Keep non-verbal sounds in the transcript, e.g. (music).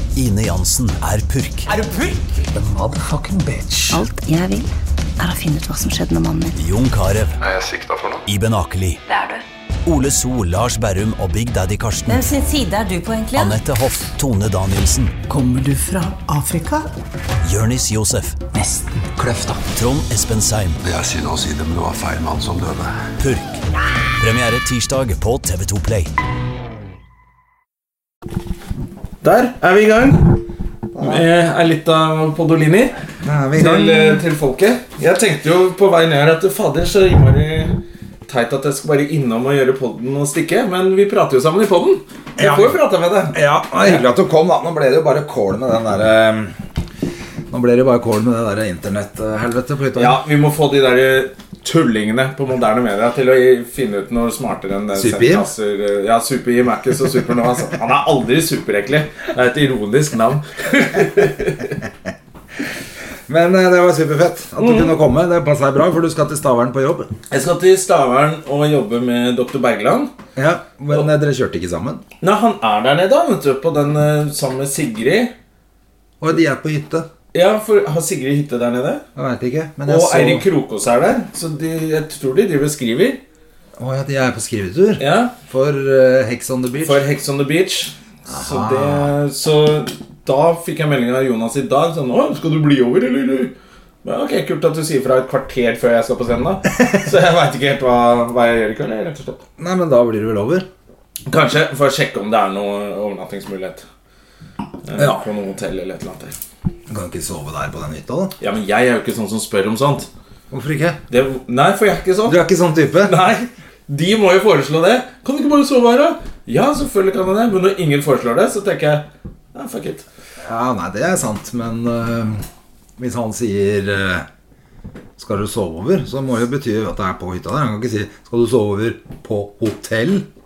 Ine Jansen er purk. Er du purk? Alt jeg vil, er å finne ut hva som skjedde med mannen min. Jon Carew, Er jeg sikta for noe? Iben Akeli, Det er du. Ole So, Lars Berrum og Big Daddy Karsten. Hvem sin side er du på, egentlig? ja? Anette Hoff, Tone Danielsen, Kommer du fra Afrika? Jørnis Josef, Nesten. Kløfta. Trond Espen Seim, Det er side om side, men det var feil mann som døde. Purk. Premiere tirsdag på TV2 Play. Der er vi i gang. Jeg er litt av Podolini til, eh, til folket. Jeg tenkte jo på vei ned her at fader, så innmari teit at jeg skal bare innom og gjøre podden og stikke. Men vi prater jo sammen i podden. Jeg Ja. får jo prate med deg. Ja, det er Hyggelig at du kom. da Nå ble det jo bare kål med den derre Nå ble det jo bare kål med det derre internetthelvetet på hytta. Ja, vi må få de der eh, tullingene på moderne media til å finne ut noe smartere enn det Super-Jim? sendkasser- Ja, Super-Jim er ikke så super nå. Altså. Han er aldri super, egentlig. Det er et ironisk navn. Men eh, det var superfett at du Mhm. kunne komme. Det passa bra, for du skal til Stavern på jobb. Jeg skal til Stavern og jobbe med dr. Bergland. Ja, Men eh, dere kjørte ikke sammen? Nei, han er der nede, da, vet du, på den eh, sammen med Sigrid. Og de er på hytte. Ja, for har Sigrid hytte der nede? Jeg veit ikke. Men jeg Og Eirin så Krokås er der, så de, jeg tror de driver og skriver. Å ja, de er på skrivetur. Ja, For eh, Hex on the Beach. For Hex on the Beach. Så, det, så da fikk jeg melding av Jonas i dag sånn Å, skal du bli over, eller? eller?» Ja, ok, Kult at du sier fra et kvarter før jeg skal på scenen, (laughs) da. Så jeg veit ikke helt hva, hva jeg gjør i kveld, jeg, rett og slett. Nei, men da blir det vel over. Kanskje for å sjekke om det er noe overnattingsmulighet. Eh, Ja. På noe hotell eller et eller annet. Du kan ikke sove der på den hytta, da. Ja, men jeg er jo ikke sånn som spør om sånt. Hvorfor ikke? Det, nei, for jeg er ikke sånn. Du er ikke sånn type? (laughs) Nei, De må jo foreslå det. Kan du ikke bare sove her, da? Ja, selvfølgelig kan jeg det. Men når ingen foreslår det, så tenker jeg ja, fuck it. Ja, nei, det er sant, men øh, hvis han sier øh, 'skal du sove over', så må det jo bety at det er på hytta der. Han kan ikke si 'skal du sove over på hotell'?